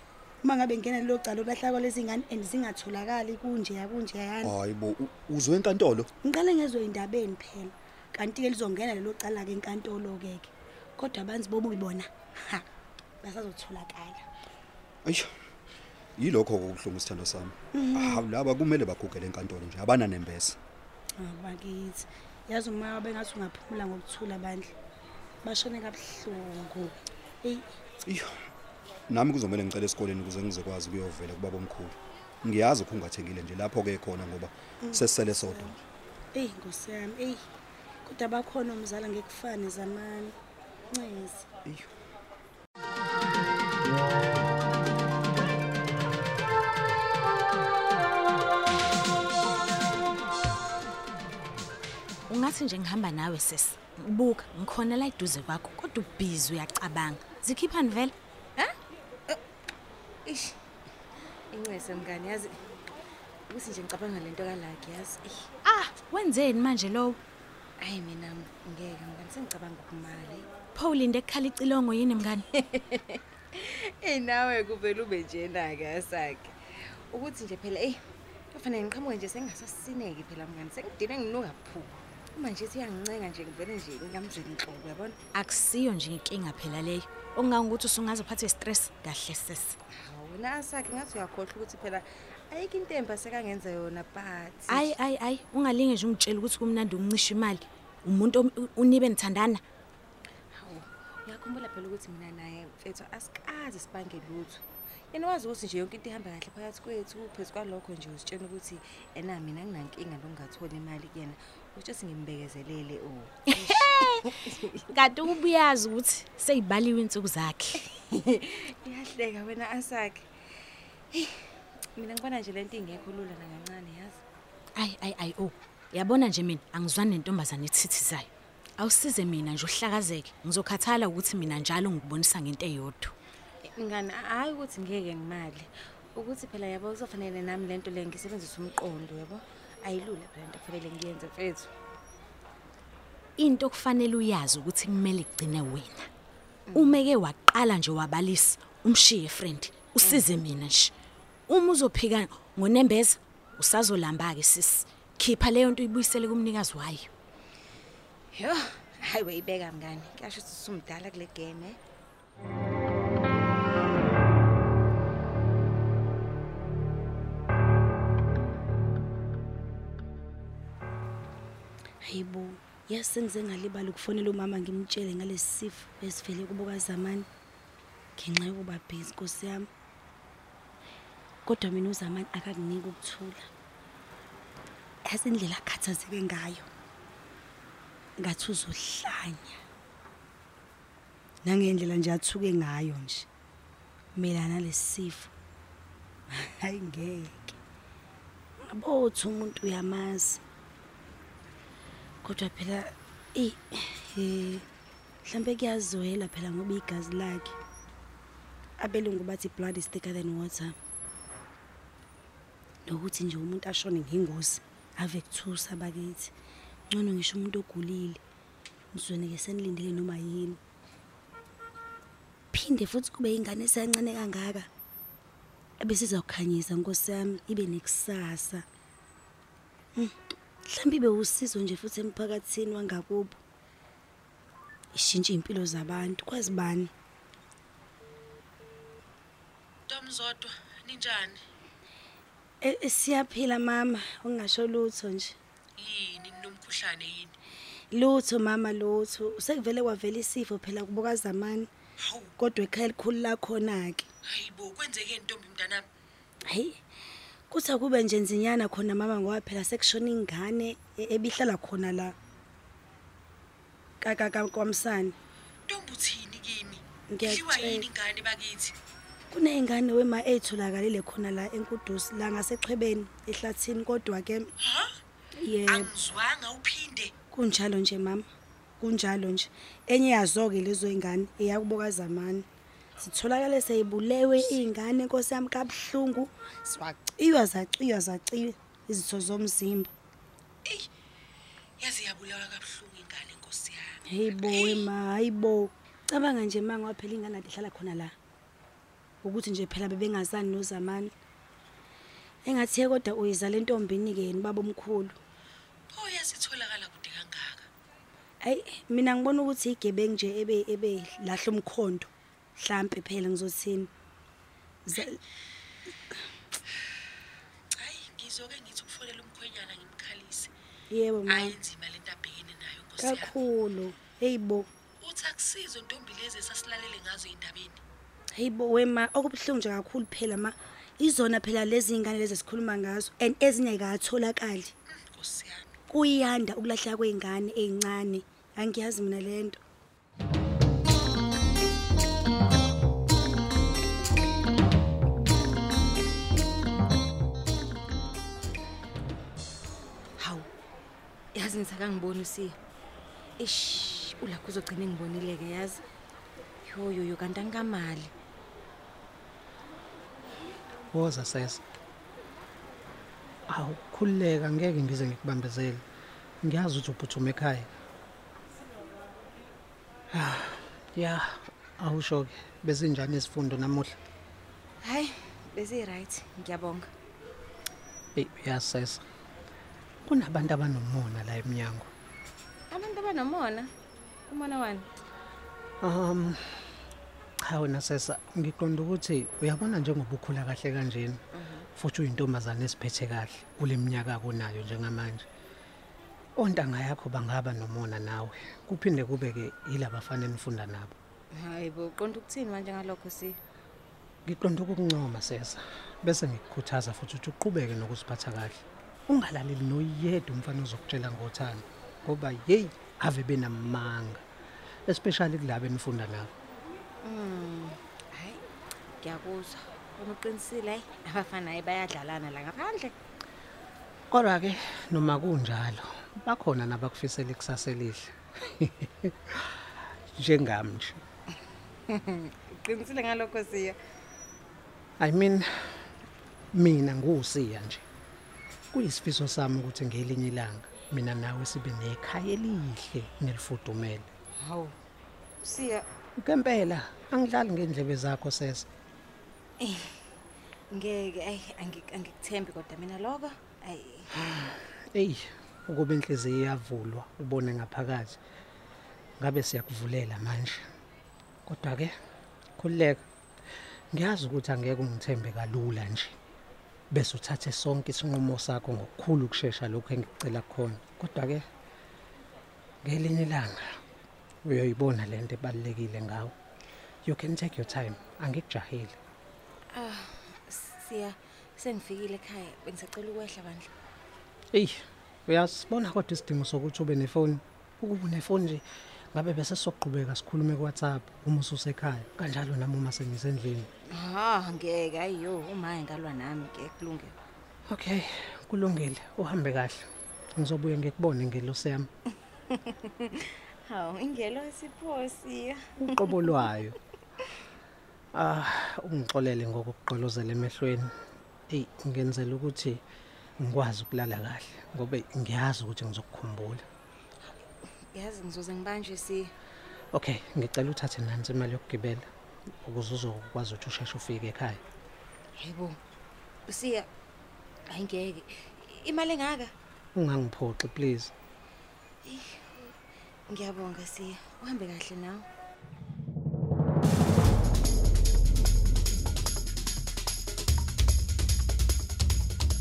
Uma ngabe ngena lelo cala lokulahla kwalezi ngane and zingatholakali kunje yakunje yani. Hayibo, u- uzwe enkantolo? Ngiqale ngezwe indabeni phela. Kanti ke lizongena lelo cala ke enkantolo ke ke. Kodwa abanzi bobu ibona. Ha. Basazotholakala. Ayish. Yilokho okubuhlungu sithando sami. Ah laba kumele bagugele enkantolo nje abana nembese. Abakithi. Yazi uma bengathi ungaphumula ngokuthula bandla. Bashone kabuhlungu. Ey, Iyo. Nami kuzomela ngicela esikoleni ukuze ngizokwazi ukuyovela kubaba omkhulu. Ngiyazi ukhungathekile nje lapho ke khona ngoba sesisele sodwa. ey Nkosi yami, ey. Kodwa bakhona umzala ngekufane zamani. Ncezi. Iyo. Ungathi nje ngihamba nawe sisi. Buka, ngikhona la eduze kwakho kodwa ubhizi uyacabanga. Zikhiphani vele? Ish. Incwese mngani yazi ukuthi nje ngicabanga lento kalaki yazi. Ish. Ah, wenzeni manje lo? Hayi mina ngeke mngani sengicabanga ukumali. Pho ulinde ekukhala icilongo yini mngani? Eh nawe kuvela ube njena ke asake. Ukuthi nje phela eh kufanele ngiqhamuke nje sengasasineki phela mngani sengidine nginuka phu. Uma nje siyangicenga nje ngivele nje ngamzweni inhloko yabona. Akusiyo nje inkinga phela leyo. Okungangokuthi usungazophatha istress kahle sisi. Hawu nasake ngathi uyakhohlwa ukuthi phela ayikho into emba sekangenza yona but Ayi ayi ayi, ungalinge nje ungitshela ukuthi kumnandi uncisha imali. Umuntu unibe nithandana. Uyakhumbula phela ukuthi mina naye mfethu asikaze sibange lutho. Yena wazi ukuthi nje yonke into ihamba kahle phakathi kwethu phezu kwalokho nje usitshela ukuthi ena mina nginankinga lokungathola imali kuyena. Utsho singimbekezelele oh. Kanti ubuyazi ukuthi seyibaliwe insuku zakhe. Iyahleka wena asakhe. Hey, mina ngibona nje lento ingekho lula nangancane yazi. Ayi ayi ayi oh. Yabona nje mina angizwani nentombazane ethithizayo. Awusize mina nje uhlakazeke. Ngizokhathala ukuthi mina njalo ngikubonisa ngento eyodwa. Ngani hayi ukuthi ngeke ngimali. Ukuthi phela yabo kuzofanele nami lento le ngisebenzisa umqondo yabo. Ayilula phela into kufanele ngiyenze mfethu. Into okufanele uyazi ukuthi kumele igcine wena. Uma ke waqala nje wabalisa umshiye friend usize mina nje. Uma uzophika ngonembeza usazolamba ke sisi khipha leyo nto uyibuyisele kumnikazi wayo. Yo hayi weyibeka mngani. Kuyasho ukuthi usumdala kule game eh? Hayibo yazi sengize ngalibala ukufonela umama ngimtshele ngalesi sifo esivele kubo kazamani ngenxa yokuba bhizi nkosi yami. Kodwa mina uzamani akakuniki ukuthula. Yazi indlela akhathazeke ngayo ngathi uzohlanya. Nangendlela nje athuke ngayo nje melana nalesi sifo. Hayi ngeke. Ngabothi umuntu uyamazi. Kodwa phela eh eh mhlambe kuyazwela phela ngoba igazi lakhe. Abelungu bathi blood is thicker than water. Nokuthi nje umuntu ashone ngengozi ave kuthusa bakithi. Ngcono ngisho umuntu ogulile ngizweni ke senilindele noma yini. Phinde futhi kube ingane esancane kangaka ebesiza kukhanyisa nkosi yami ibe nekusasa. Mhlawumbe ibe usizo nje futhi emphakathini wangakubo. Ishintshe impilo zabantu kwazi bani? Ntomzodwa ninjani? E- e, siyaphila mama ungasho lutho nje. Yini ninomkhuhlane yini? lutho mama lutho. Sekuvele kwavela isifo phela kubuka zamani kodwa ekhaya elikhulu lakhona ke hayibo kwenzeke intombi mntanami. hayi kuthi akube nje nzinyana khona mama ngoba phela sekushona ingane e- ebihlala khona la kaka kwamsana Ntombi uthini kimi? Ngiyakutshela. Khiwa yini ingane bakithi? kuneyingane wema eyitholakalile khona la enkudusi la ngasechwebeni ehlathini kodwa ke Ha? yebo Angizwanga uphinde. kunjalo nje mama kunjalo nje enye yazo-ke lezo ingane eyakuboka zamani zitholakale seyibulewe iy'ngane nkosi yami kabuhlungu zwaciywa zaciywa zaciywa izitho zomzimba Ey. Yazi yabulawa kabuhlungu ingane Nkosi yami. heyibo wema hayibo cabanga nje ma ngoba phela ingane ade ihlala khona la ukuthi nje phela bebengazani nozamani engathi-ke kodwa uyizale ntombini-ke yeni baba omkhulu Oh yasitholakala kude kangaka. hayi mina ngibona ukuthi igebengu nje ebe ebe lahla umkhondo mhlampe phela ngizothini? Za- Hayi ngizoke ngithi ukufonela umkhwenyana ngimkhalise. yebo ma. Ayinzima lento abhekene nayo Nkosi yami. kakhulu. Heyibo Uthi akusizo ntombi lezi esasilalele ngazo indabeni. heyibo wema okubuhlungu nje kakhulu phela ma. Izona phela lezi ngane lezi esikhuluma ngazo and ezinye ayikatholakali Mm, Nkosi yami. kuyanda ukulahleka kwey'ngane ey'ncane. Angiyazi mina le yazi ngithi akangiboni usiya ish ulakho uzogcina ngibonile-ke yazi? Yoyoyo kanti angikamali. Woza sesa awu khululeka ngeke ngize ngikubambezele. Ngiyazi ukuthi uphuthuma ekhaya. Ah, ya awusho-ke. Bezinjani izifundo namuhla? Hhayi bezi-right. Ngiyabonga. Eyi uyazi sesa kunabantu abanomona la emnyango. Abantu abanomona? Umona wani? Um cha wena sesa ngiqonda ukuthi uyabona njengoba ukhula kahle kanjena futhi uyintombazane esiphethe kahle kule minyaka kunayo njengamanje. Ontanga yakho bangaba nomona nawe kuphinde kube-ke yilaba bafana enifunda nabo. Hayi bo uqonda ukuthini manje ngalokho si? Ngiqonda ukukuncoma sesa bese ngikukhuthaza futhi ukuthi uqhubeke nokuziphatha kahle. Ungalaleli noyedwa umfana ozokutshela ngothando ngoba yeyi ave benamanga especially kulabo enifunda nabo hhayi ngiyakuzwa. Uma uqinisile hayi abafana hayi bayadlalana la ngaphandle. Kodwa-ke noma kunjalo bakhona nabakufisela ikusasa elihle. Njengami nje. Uqinisile ngalokho siya? I mean mina nguwusiya nje. Kuyisifiso sami ukuthi ngelinye ilanga mina nawe sibe nekhaya elihle nelifudumele. Hawu siya ngempela angidlali ngendlebe zakho sesa ngeke ayi angi- angikuthembi kodwa mina lokho ayi. Eyi ukuba inhliziyo iyavulwa ubone ngaphakathi ngabe siyakuvulela manje. Kodwa ke khulileka ngiyazi ukuthi angeke ungithembe kalula nje. Bese uthathe sonke isinqumo sakho ngokukhulu ukusheshsha lokho engikucela khona. Kodwa ke ngelinye ilanga uyoyibona lento ebalekile ngawe. You can take your time. Angikujahile siya sengifikile ekhaya. Bengisacela ukwehla bandla. Ey, uyasibona kodwa isidingo sokuthi ube nefoni. Ukuba unefoni nje ngabe bese soqhubeka sikhulume kuWhatsApp uma ususekhaya. Kanjalo nami uma sengisendlini. ha ngeke ayiyo uma engalwa nami ke kulungile Okay, kulungile. Uhambe kahle. Ngizobuye ngikubone ngelosi yami. hawu ingelo esiphosi Uqobo lwayo. Ah, ungixolele ngokuqolozela emehlweni. Ey, ngenzela ukuthi ngikwazi ukulala kahle ngoba ngiyazi ukuthi ngizokukhumbula. Yazi ngizoze ngibanjwe siya Okay, ngicela uthathe nansi imali yokugibela ukuze uzokwazi ukuthi usheshe ufike ekhaya. hayibo siya hayi ngeke. Imali engaka? Ungangiphoxi please. ngiyabonga siya. Uhambe kahle nawe.